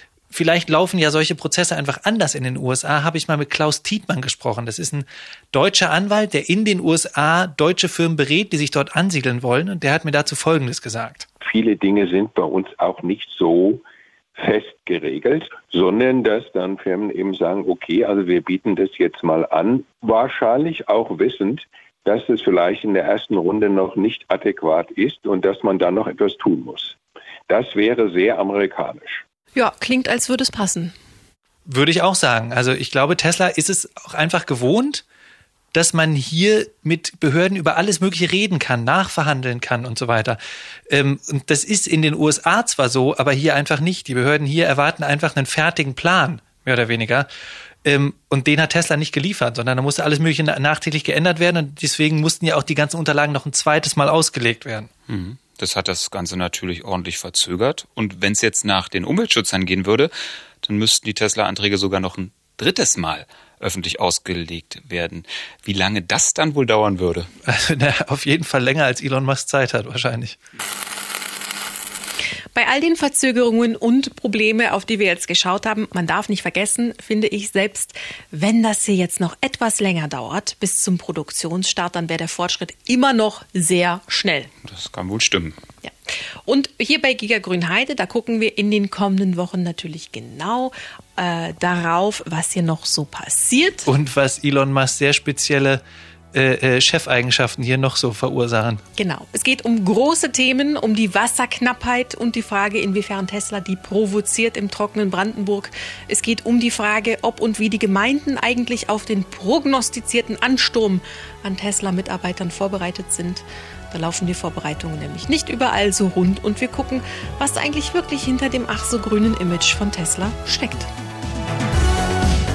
vielleicht laufen ja solche Prozesse einfach anders in den USA, habe ich mal mit Klaus Tietmann gesprochen. Das ist ein deutscher Anwalt, der in den USA deutsche Firmen berät, die sich dort ansiedeln wollen. Und der hat mir dazu Folgendes gesagt. Viele Dinge sind bei uns auch nicht so fest geregelt, sondern dass dann Firmen eben sagen, okay, also wir bieten das jetzt mal an, wahrscheinlich auch wissend, dass es vielleicht in der ersten Runde noch nicht adäquat ist und dass man dann noch etwas tun muss. Das wäre sehr amerikanisch. Ja, klingt, als würde es passen. Würde ich auch sagen. Also ich glaube, Tesla ist es auch einfach gewohnt, dass man hier mit Behörden über alles Mögliche reden kann, nachverhandeln kann und so weiter. Ähm, und das ist in den USA zwar so, aber hier einfach nicht. Die Behörden hier erwarten einfach einen fertigen Plan, mehr oder weniger. Ähm, und den hat Tesla nicht geliefert, sondern da musste alles Mögliche nachträglich geändert werden und deswegen mussten ja auch die ganzen Unterlagen noch ein zweites Mal ausgelegt werden. Mhm. Das hat das Ganze natürlich ordentlich verzögert. Und wenn es jetzt nach den Umweltschützern gehen würde, dann müssten die Tesla-Anträge sogar noch ein drittes Mal öffentlich ausgelegt werden. Wie lange das dann wohl dauern würde? Also, na, auf jeden Fall länger als Elon Musk Zeit hat, wahrscheinlich. Bei all den Verzögerungen und Probleme, auf die wir jetzt geschaut haben, man darf nicht vergessen, finde ich selbst, wenn das hier jetzt noch etwas länger dauert bis zum Produktionsstart, dann wäre der Fortschritt immer noch sehr schnell. Das kann wohl stimmen. Ja. Und hier bei Giga Grünheide, da gucken wir in den kommenden Wochen natürlich genau äh, darauf, was hier noch so passiert. Und was Elon Musk sehr spezielle äh, äh, Chefeigenschaften hier noch so verursachen. Genau. Es geht um große Themen, um die Wasserknappheit und die Frage, inwiefern Tesla die provoziert im trockenen Brandenburg. Es geht um die Frage, ob und wie die Gemeinden eigentlich auf den prognostizierten Ansturm an Tesla-Mitarbeitern vorbereitet sind. Da laufen die Vorbereitungen nämlich nicht überall so rund und wir gucken, was eigentlich wirklich hinter dem ach so grünen Image von Tesla steckt.